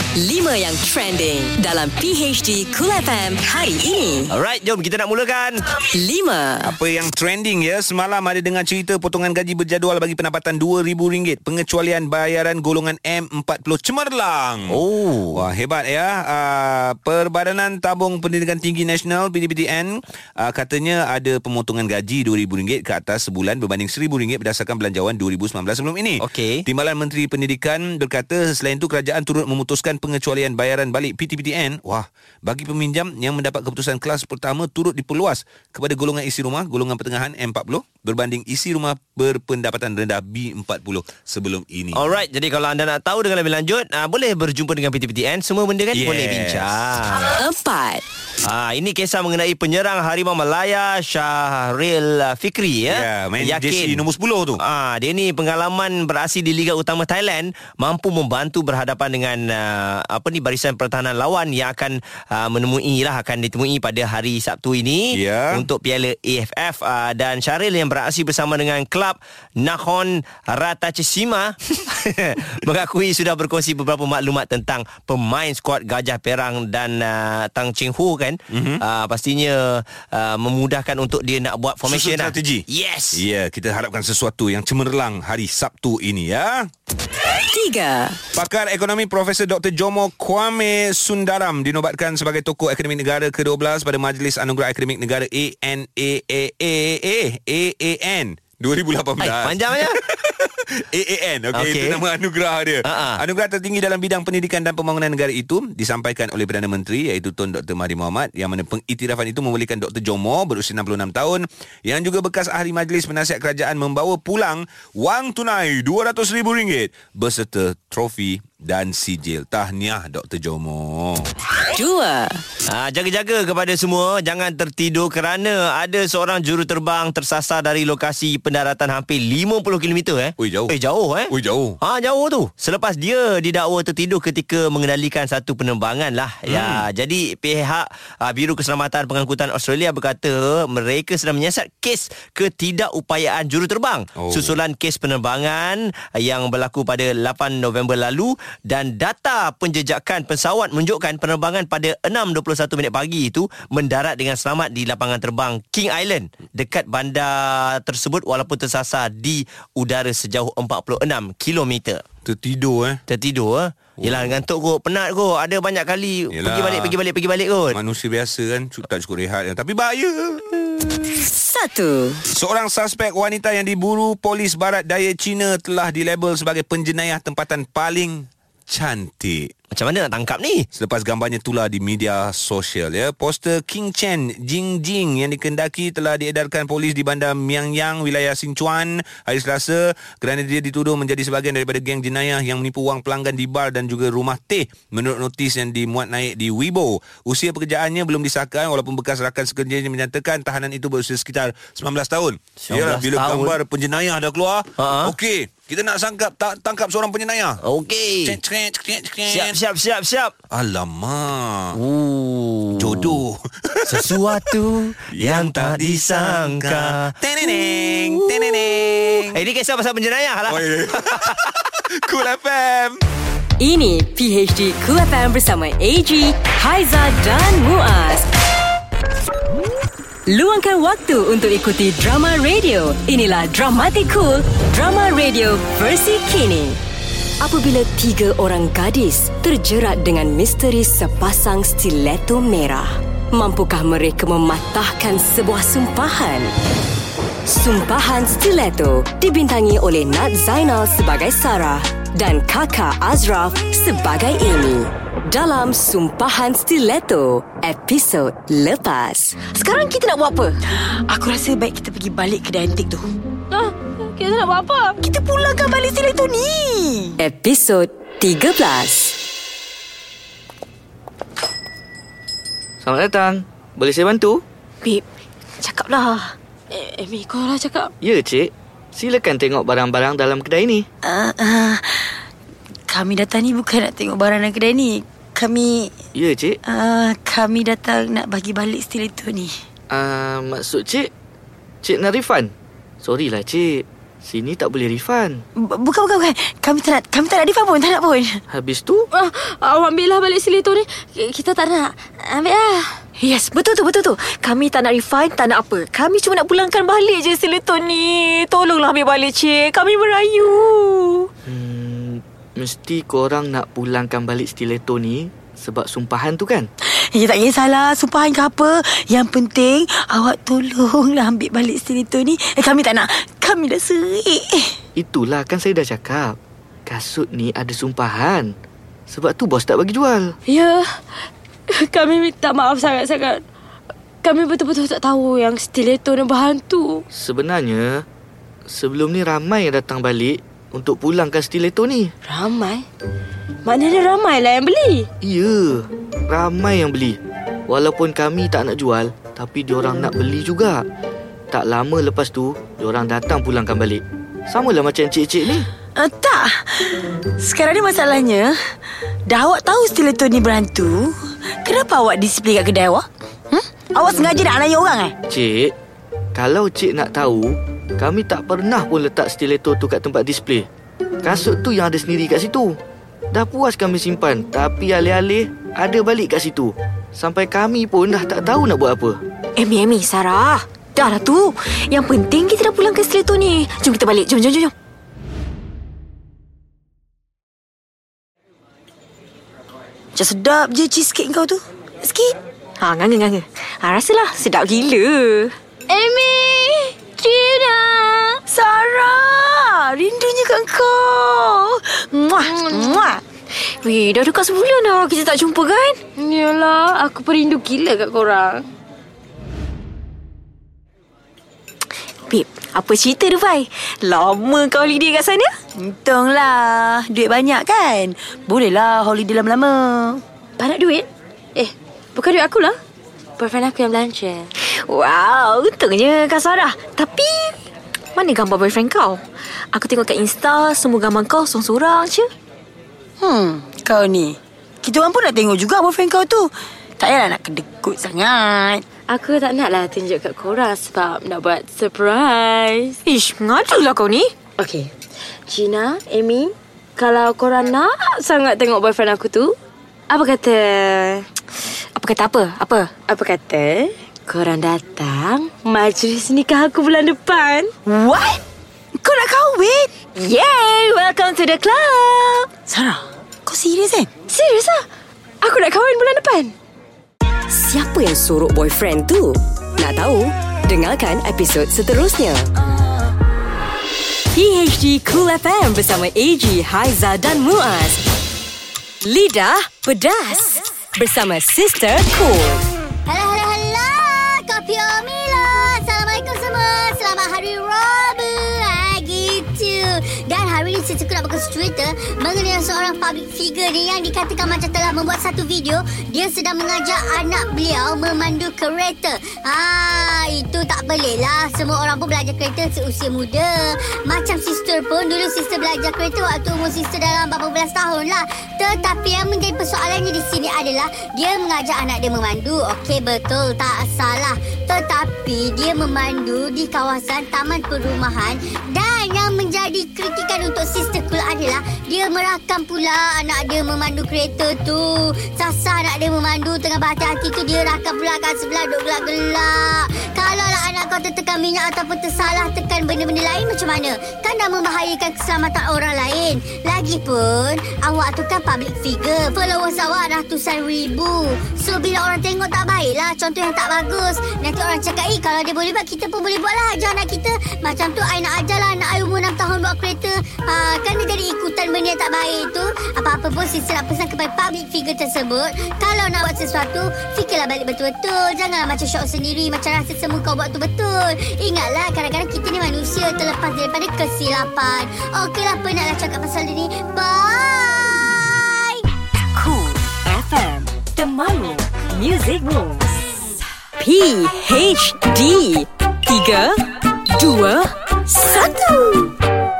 5 yang trending dalam PHD Cool FM hari ini. Alright jom kita nak mulakan 5. Apa yang trending ya Semalam ada dengar cerita Potongan gaji berjadual bagi pendapatan RM2,000 Pengecualian bayaran golongan M40 Cemerlang Oh Wah hebat ya uh, Perbadanan Tabung Pendidikan Tinggi Nasional PDPTN uh, Katanya ada pemotongan gaji RM2,000 ke atas sebulan Berbanding RM1,000 berdasarkan belanjawan 2019 sebelum ini Okey. Timbalan Menteri Pendidikan berkata Selain itu kerajaan turut memutuskan pengecualian bayaran balik PTPTN Wah Bagi peminjam yang mendapat keputusan kelas pertama Turut diperluas kepada golongan isi rumah Golongan pertengahan M40 Berbanding isi rumah berpendapatan rendah B40 sebelum ini Alright, jadi kalau anda nak tahu dengan lebih lanjut, uh, boleh berjumpa dengan PTPTN. Semua benda kan Yes. boleh bincang. 4. Ah, ini kisah mengenai penyerang Harimau Malaya Syahril Fikri ya. Ya, main JC nombor 10 tu. Ah, dia ni pengalaman berasih di Liga Utama Thailand, mampu membantu berhadapan dengan uh, apa ni barisan pertahanan lawan yang akan uh, menemui lah akan ditemui pada hari Sabtu ini Ya. untuk Piala AFF uh, dan Syahril yang berasih bersama dengan klub Nakhon Ratchasima mengakui sudah berkongsi beberapa maklumat tentang pemain skuad Gajah Perang dan uh, Tang Cheng Ho kan Mhm. mm-hmm. uh, pastinya uh, memudahkan untuk dia nak buat formation Susun strategi. Lah. Yes. Yeah. Ya, yeah, kita harapkan sesuatu yang cemerlang hari Sabtu ini ya. 3. Pakar ekonomi Profesor Dr. Jomo Kwame Sundaram dinobatkan sebagai tokoh akademik negara ke-12 pada Majlis Anugerah Akademik Negara E ANAAAA AAN 2018. Hai, panjangnya. AAN Okey okay. Okey. itu nama anugerah dia Ha-ha. Anugerah tertinggi dalam bidang pendidikan dan pembangunan negara itu Disampaikan oleh Perdana Menteri iaitu Tun Dr. Mahathir Mohamad Yang mana pengiktirafan itu membolehkan Dr. Jomo berusia 66 tahun Yang juga bekas ahli majlis penasihat kerajaan Membawa pulang wang tunai RM200,000 Berserta trofi dan sijil Tahniah Dr. Jomo 2. Ha, jaga-jaga kepada semua Jangan tertidur kerana Ada seorang juruterbang Tersasar dari lokasi pendaratan Hampir 50 km eh Ui, jauh. Eh jauh eh Ui, jauh. Ha jauh tu Selepas dia didakwa tertidur Ketika mengendalikan satu penerbangan lah hmm. Ya Jadi pihak uh, Biro Keselamatan Pengangkutan Australia berkata Mereka sedang menyiasat kes Ketidakupayaan juruterbang Oh. Susulan kes penerbangan Yang berlaku pada 8 November lalu dan data penjejakan pesawat menunjukkan penerbangan pada 6.21 minit pagi itu mendarat dengan selamat di lapangan terbang King Island dekat bandar tersebut walaupun tersasar di udara sejauh 46 kilometer. Tertidur eh Tertidur eh. Yelah ngantuk kot Penat kot Ada banyak kali Yelah. Pergi balik Pergi balik Pergi balik kot Manusia biasa kan cu- Tak cukup rehat kan. Tapi bahaya Satu. Seorang suspek wanita yang diburu polis barat daya China telah dilabel sebagai penjenayah tempatan paling cantik. Macam mana nak tangkap ni Selepas gambarnya tular di media sosial ya, poster King Chen Jing Jing yang dikendaki telah diedarkan polis di bandar Mianyang, wilayah Sichuan hari Selasa kerana dia dituduh menjadi sebahagian daripada geng jenayah yang menipu wang pelanggan di bar dan juga rumah teh menurut notis yang dimuat naik di Weibo. Usia pekerjaannya belum disahkan walaupun bekas rakan sekerjanya menyatakan tahanan itu berusia sekitar 19 tahun. 19 Yalah, bila tahun. gambar penjenayah dah keluar, Ha-ha. okey, kita nak sangkap tak, tangkap seorang penjenayah. Okey Cek, cek, cek, cek. Siap siap siap siap Alamak. Ooh. Jodoh Sesuatu Yang tak disangka Teneneng Teneneng Eh, Ini kisah pasal penjenayah lah Oh, ya. Cool FM Ini PHD Cool FM bersama AG, Haiza dan Muaz. Luangkan waktu untuk ikuti drama radio. Inilah Dramatik Cool, drama radio versi kini. Apabila tiga orang gadis terjerat dengan misteri sepasang stiletto merah, mampukah mereka mematahkan sebuah sumpahan? Sumpahan Stiletto dibintangi oleh Nat Zainal sebagai Sarah dan kakak Azraf sebagai Amy. Dalam Sumpahan Stiletto, episod lepas. Sekarang kita nak buat apa? Aku rasa baik kita pergi balik kedai antik tu. Ah, kita nak buat apa? Kita pulangkan balik silai tu ni. Episod 13. Selamat datang. Boleh saya bantu? Babe, cakaplah. Eh, Amy, kau lah cakap. Ya, cik. Silakan tengok barang-barang dalam kedai ini. Uh, uh, kami datang ni bukan nak tengok barang dalam kedai ni. Kami Ya, cik. uh, kami datang nak bagi balik silai tu ni. Uh, maksud cik, cik nak refund? Sorry lah, cik. Sini tak boleh refund. B- bukan bukan bukan. Kami tak nak kami tak nak refund pun, tak nak pun. Habis tu, Ah, awak ambil lah balik sili tu ni. Ki- Kita tak nak. Ambil lah. Yes, betul tu, betul tu. Kami tak nak refund, tak nak apa. Kami cuma nak pulangkan balik je sileton ni. Tolonglah ambil balik, cik. Kami merayu. hmm, mesti korang nak pulangkan balik stiletto ni sebab sumpahan tu kan? Eh, tak kisahlah. Sumpahan ke apa. Yang penting, awak tolonglah ambil balik sileton ni. Eh, kami tak nak. Kami dah serik. Itulah kan saya dah cakap. Kasut ni ada sumpahan. Sebab tu bos tak bagi jual. Ya, kami minta maaf sangat-sangat. Kami betul-betul tak tahu yang stiletto dan berhantu. Sebenarnya, sebelum ni ramai yang datang balik untuk pulangkan stiletto ni. Ramai? Maknanya ramai lah yang beli. Ya, ramai yang beli. Walaupun kami tak nak jual, tapi diorang nak beli juga. Tak lama lepas tu, diorang datang pulangkan balik. Sama lah macam cik-cik ni. Uh, tak. Sekarang ni masalahnya, dah awak tahu stileton ni berhantu. Kenapa awak display kat kedai awak? Hmm? Awak sengaja nak anayi orang eh? Cik, kalau cik nak tahu, kami tak pernah pun letak stiletto tu kat tempat display. Kasut tu yang ada sendiri kat situ. Dah puas kami simpan, tapi alih-alih ada balik kat situ. Sampai kami pun dah tak tahu nak buat apa. Amy, Amy, Eh, Sarah. Dah lah tu. Yang penting kita dah pulang ke Seleto ni. Jom kita balik. Jom, jom, jom. jom. Macam sedap je cheesecake kau tu. Sikit. Ha, nganga, nganga. Ha, rasalah sedap gila. Amy! Gina! Sarah, rindunya kat kau. Muah, Hmm. muah. Weh, dah dekat sebulan dah kita tak jumpa kan? Yalah, aku perindu gila kat korang. Babe, apa cerita Dubai? Lama kau holiday kat sana? Untunglah, duit banyak kan? Bolehlah holiday lama-lama. Banyak duit? Eh, bukan duit lah. akulah. Boyfriend aku yang belanja. Wow, untungnya Kak Sarah. Tapi, mana gambar boyfriend kau? Aku tengok kat Insta, semua gambar kau sorang-sorang je. Hmm, kau ni. Kita orang pun nak tengok juga boyfriend kau tu. Tak payahlah nak kedekut sangat. Aku tak naklah tunjuk kat korang sebab nak buat surprise. Ish, mengadulah kau lah ni. Okay. Gina, Amy, Kalau korang nak sangat tengok boyfriend aku tu, apa kata... Apa kata apa? Apa? Apa kata korang datang majlis nikah aku bulan depan? What? Kau nak kahwin? Yay! Welcome to the club! Sarah, kau serius kan? Serius lah? Aku nak kahwin bulan depan. Siapa yang sorok boyfriend tu? Nak tahu? Dengarkan episod seterusnya. PHD Cool FM bersama AG, Haiza dan Muaz. Lidah pedas bersama Sister Cool. Hello, hello, hello. Kopi Omilo. Assalamualaikum semua. Selamat hari Rabu. Ha, gitu. Dan hari ini saya suka nak berkongsi cerita mengenai seorang public figure ni yang dikatakan macam telah membuat satu video. Dia sedang mengajak anak beliau memandu kereta. Ha, itu tak boleh lah. Semua orang pun belajar kereta seusia muda. Macam sister pun dulu sister belajar kereta waktu umur sister dalam berapa belas tahun lah. Tetapi yang menjadi persoalannya di sini adalah dia mengajak anak dia memandu. Okey betul tak salah. Tetapi dia memandu di kawasan taman perumahan dan yang menjadi kritikan untuk sister cool adalah dia merakam pula anak dia memandu kereta tu. Sasa anak dia memandu tengah berhati-hati tu dia rakam pula kat sebelah duk gelak-gelak. Kalau lah anak kau tertekan minyak ataupun tersalah tekan benda-benda lain macam mana? Kan dah membahayakan keselamatan orang lain. Lagipun, awak tu kan public figure. Followers awak ratusan ribu. So, bila orang tengok tak baik lah. Contoh yang tak bagus. Nanti orang cakap, eh kalau dia boleh buat, kita pun boleh buat lah. Ajar anak kita. Macam tu, I nak ajar lah anak I umur 6 tahun buat kereta. Ha, kan dia jadi ikutan benda yang tak baik tu. Apa-apa pun, sister nak pesan kepada public figure tersebut. Kalau nak buat sesuatu, fikirlah balik betul-betul. Janganlah macam syok sendiri. Macam rasa semua kau buat tu betul. Ingatlah, kadang-kadang kita ni manusia terlepas daripada kesilapan. Okeylah, penatlah cakap pasal dia ni. Bye! Cool FM. The Mamu Music Rules. PHD 3 2 1